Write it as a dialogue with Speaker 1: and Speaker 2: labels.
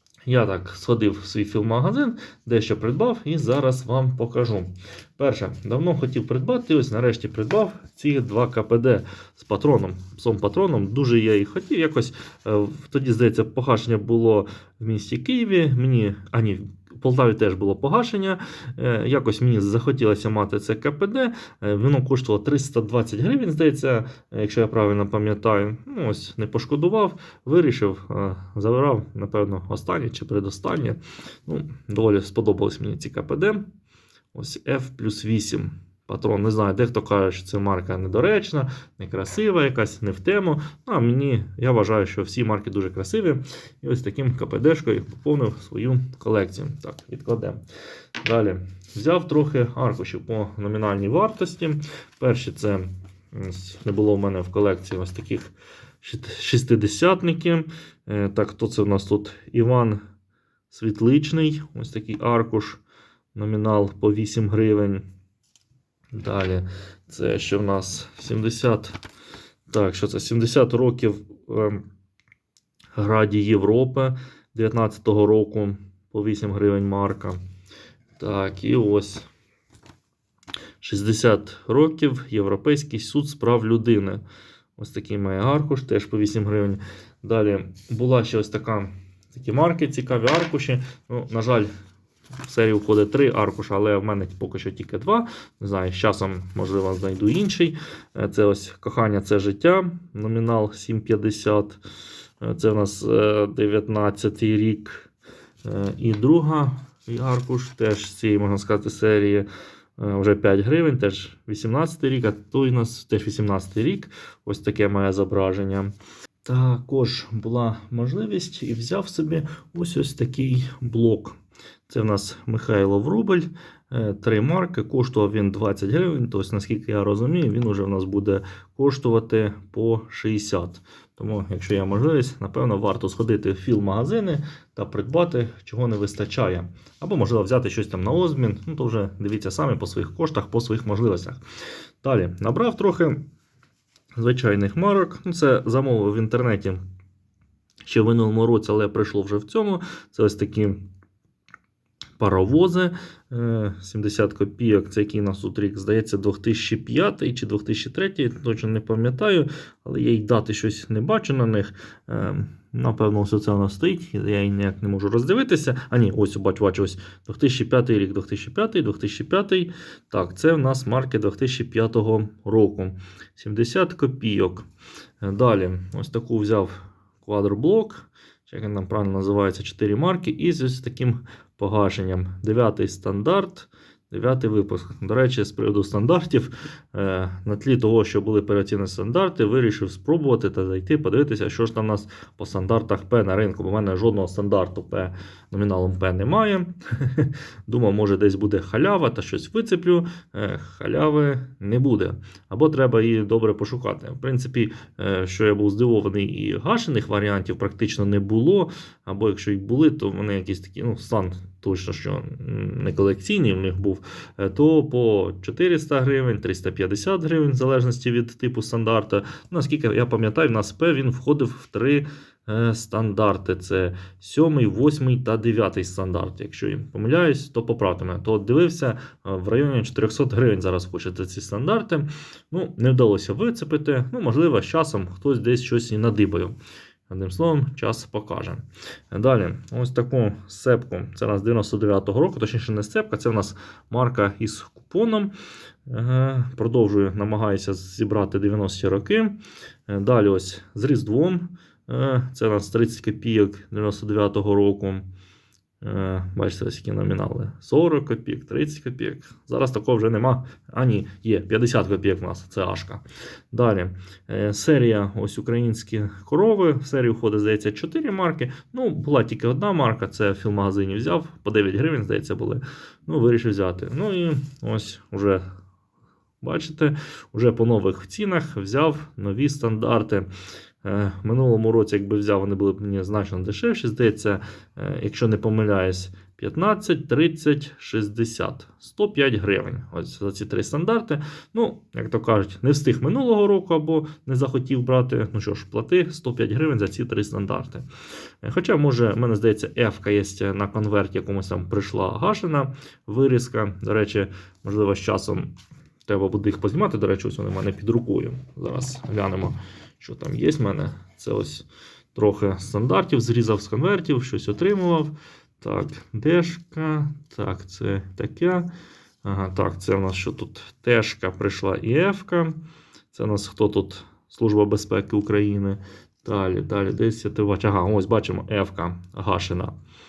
Speaker 1: я так сходив в свій філмагазин, дещо придбав і зараз вам покажу. Перше, давно хотів придбати, ось нарешті придбав ці два КПД з патроном, псом патроном. Дуже я їх хотів. Якось е, тоді, здається, погашення було в місті Києві. Мені, а ні, Полтаві теж було погашення. Е, Якось мені захотілося мати це КПД. Е, Воно коштувало 320 гривень, здається, якщо я правильно пам'ятаю. Ну, ось не пошкодував, вирішив, е, забирав, напевно, останнє чи предостаннє. Ну, доволі сподобались мені ці КПД. Ось F плюс 8 патрон. Не знаю, дехто каже, що це марка недоречна, некрасива, якась не в тему. Ну, а мені я вважаю, що всі марки дуже красиві. І ось таким КПДшкою поповнив свою колекцію. Так, відкладемо. Далі. Взяв трохи аркушів по номінальній вартості. Перші це не було в мене в колекції ось таких шіст- шістидесятників. Е, Так, хто це у нас тут? Іван Світличний. Ось такий аркуш. Номінал по 8 гривень. Далі, це що в нас 70. Так, що це 70 років ем, Граді Європи 19-го року по 8 гривень марка. Так, і ось 60 років Європейський суд з прав людини. Ось такий має аркуш, теж по 8 гривень. Далі була ще ось така такі марки, цікаві аркуші. Ну, на жаль, в серію входить три аркуша, але в мене поки що тільки два. Не знаю, з часом, можливо, знайду інший. Е, Це ось кохання, це життя. Номінал 7,50. Е, Це в нас 19 рік. Е, І друга аркуш теж з цієї, можна сказати, серії. Вже 5 гривень, теж 18 рік, а той у нас теж 18 рік. Ось таке має зображення. Також була можливість і взяв собі ось ось такий блок. Це в нас Михайло Врубель, е, три марки. Коштував він 20 гривень. Тобто, наскільки я розумію, він уже в нас буде коштувати по 60. Тому, якщо є можливість, напевно, варто сходити в філ-магазини та придбати, чого не вистачає. Або, можливо, взяти щось там на озмін. Ну, то вже дивіться самі по своїх коштах, по своїх можливостях. Далі набрав трохи звичайних марок. Ну, це замовив в інтернеті ще в минулому році, але прийшло вже в цьому. Це ось такі паровози. е, 70 копійок. Це який у нас тут рік, здається, 2005 чи 2003, точно не пам'ятаю, але я й дати щось не бачу на них. Е, Напевно, ось це у нас стоїть, я її ніяк не можу роздивитися. А ні, ось бачу, бачу, ось 2005 рік, 2005, 2005. Так, це в нас марки 2005 року. 70 копійок. Е, Далі, ось таку взяв квадроблок. Як він нам правильно називається, 4 марки. І з таким погашенням. Дев'ятий стандарт. Дев'ятий випуск. До речі, з приводу стандартів, е, на тлі того, що були операційні стандарти, вирішив спробувати та зайти, подивитися, що ж там у нас по стандартах П на ринку. Бо в мене жодного стандарту П номіналом П немає. Думав, може десь буде халява та щось вицеплю. Е, Халяви не буде. Або треба її добре пошукати. В принципі, е, що я був здивований, і гашених варіантів практично не було. Або якщо й були, то вони якісь такі, ну, стан точно, що не колекційний в них був, е, то по 400 гривень, 350 гривень, в залежності від типу стандарта. Наскільки я пам'ятаю, в нас П він входив в три стандарти: це 7, 8 та 9 стандарт. Якщо я помиляюсь, то поправте мене. То дивився е, в районі 400 гривень зараз хочете ці стандарти. Ну, не вдалося вицепити. Ну, можливо, з часом хтось десь щось і надибає. Одним словом, час покаже. Далі, ось таку сепку. Це у нас 99-го року, точніше, не сепка, це у нас марка із купоном. Е, Продовжую, намагаюся зібрати 90-ті роки. Е, Далі, ось з Різдвом. Е, Це у нас 30 копійок 99-го року. Е, Бачите, ось які номінали. 40 копійок, 30 копійок. Зараз такого вже нема. А ні, є 50 копійок у нас, це Ашка. Далі. Е, Серія ось українські корови. В серію входить, здається, 4 марки. Ну, була тільки одна марка, це в філмагазині взяв. По 9 гривень, здається, були. Ну, вирішив взяти. Ну і ось уже. Бачите, вже по нових цінах взяв нові стандарти. Е, минулому році, якби взяв, вони були б мені значно дешевші. Здається, е, якщо не помиляюсь, 15, 30, 60, 105 гривень. Ось за ці три стандарти. Ну, як то кажуть, не встиг минулого року або не захотів брати. Ну що ж, плати 105 гривень за ці три стандарти. Е, Хоча, може, мене здається, F є на конверті якомусь там прийшла гашена вирізка. До речі, можливо, з часом треба буде їх познімати. До речі, ось вони в мене під рукою. Зараз глянемо, що там є в мене. Це ось трохи стандартів, зрізав з конвертів, щось отримував. Так, дешка. Так, це таке. Ага, так, це у нас що тут тешка прийшла і Ефка. Це у нас хто тут? Служба безпеки України. Далі, далі, десь я ти бачу. Ага, ось бачимо Ефка гашена.